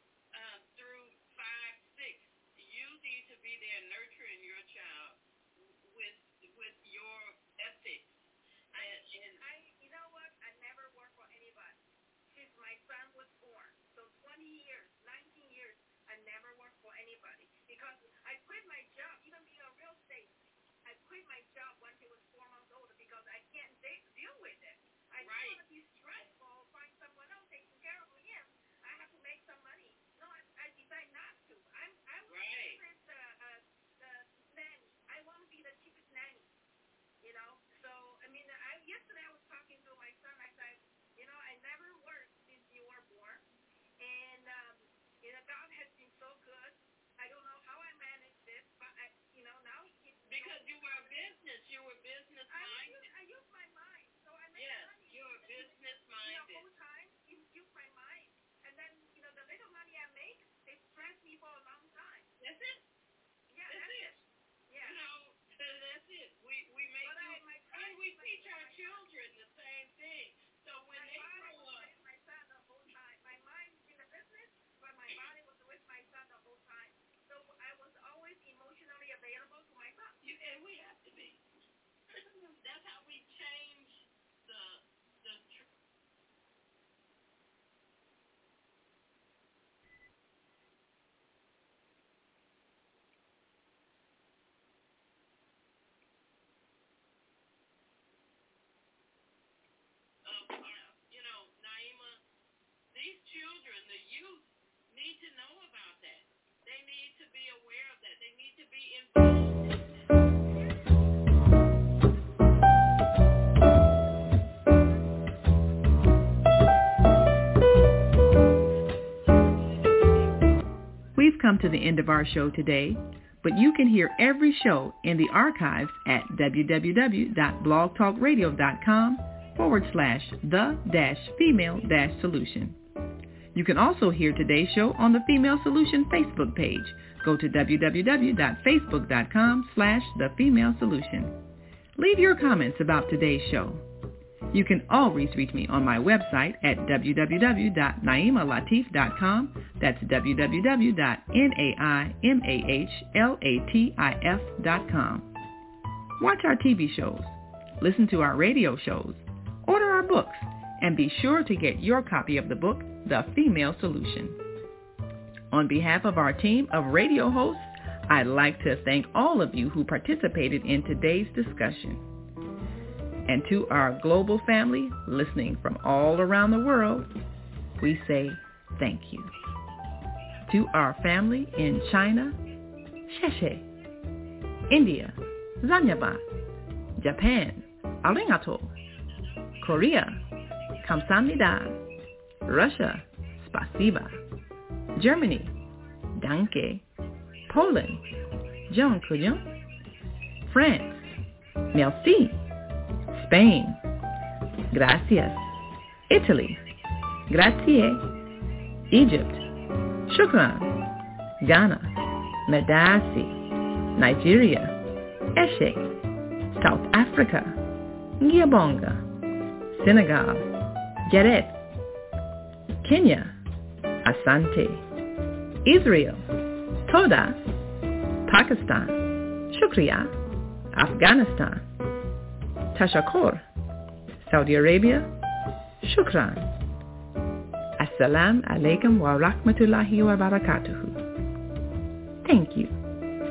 uh, through five, six, you need to be there nurturing your child with with your ethics. And, and I, you know what? I never worked for anybody since my son was born. So 20 years, 19 years, I never worked for anybody because I quit my job, even being a real estate. I quit my job when he was four months old because I can't de- deal with it. I right. don't want to be stressful, find someone else taking care of him. I have to make some money. No, I, I decide not to. I'm I'm right. the uh, the nanny. I want to be the cheapest nanny. You know. So I mean, I yesterday I was talking to my son. I said, you know, I never worked since you were born, and um, you know, God has been so good. I don't know how I managed this, but I, you know, now he because you were a business, you were business I minded. use, I use my mind, so I make Yes, money. you're business You know, minded. whole time you use my mind, and then you know the little money I make, they stress me for a long time. That's it. Yeah, That's that's it. Yeah. You know, that's it. We we make But I- you, my and we my- teach our children the same thing. So when my they body grow was up, with my son the whole time. My mind was in the business, but my body was with my son the whole time. So I was always emotionally available to my son. you, and we have to be. That's how we change the the. Tr- of our, you know, Naima, these children, the youth, need to know about that. They need to be aware of that. They need to be involved. We've come to the end of our show today, but you can hear every show in the archives at www.blogtalkradio.com forward slash the dash female dash solution. You can also hear today's show on the Female Solution Facebook page. Go to www.facebook.com slash the female solution. Leave your comments about today's show. You can always reach me on my website at www.naimalatif.com. That's www.naimalatif.com. Watch our TV shows, listen to our radio shows, order our books, and be sure to get your copy of the book, The Female Solution. On behalf of our team of radio hosts, I'd like to thank all of you who participated in today's discussion. And to our global family listening from all around the world, we say thank you. To our family in China, Sheshe, India, Zanyaba, Japan, Arigato, Korea, Kamsamnida, Russia, Spasiba, Germany, Danke, Poland, Dziękuję, France, Merci, Spain, Gracias, Italy, Grazie, Egypt, Shukran, Ghana, Medasi, Nigeria, Eshe, South Africa, Giabonga, Senegal, Geret, Kenya, Asante, Israel, Toda, Pakistan, Shukriya, Afghanistan, Tashakor, Saudi Arabia, Shukran. Assalamu alaikum wa rahmatullahi wa barakatuhu. Thank you,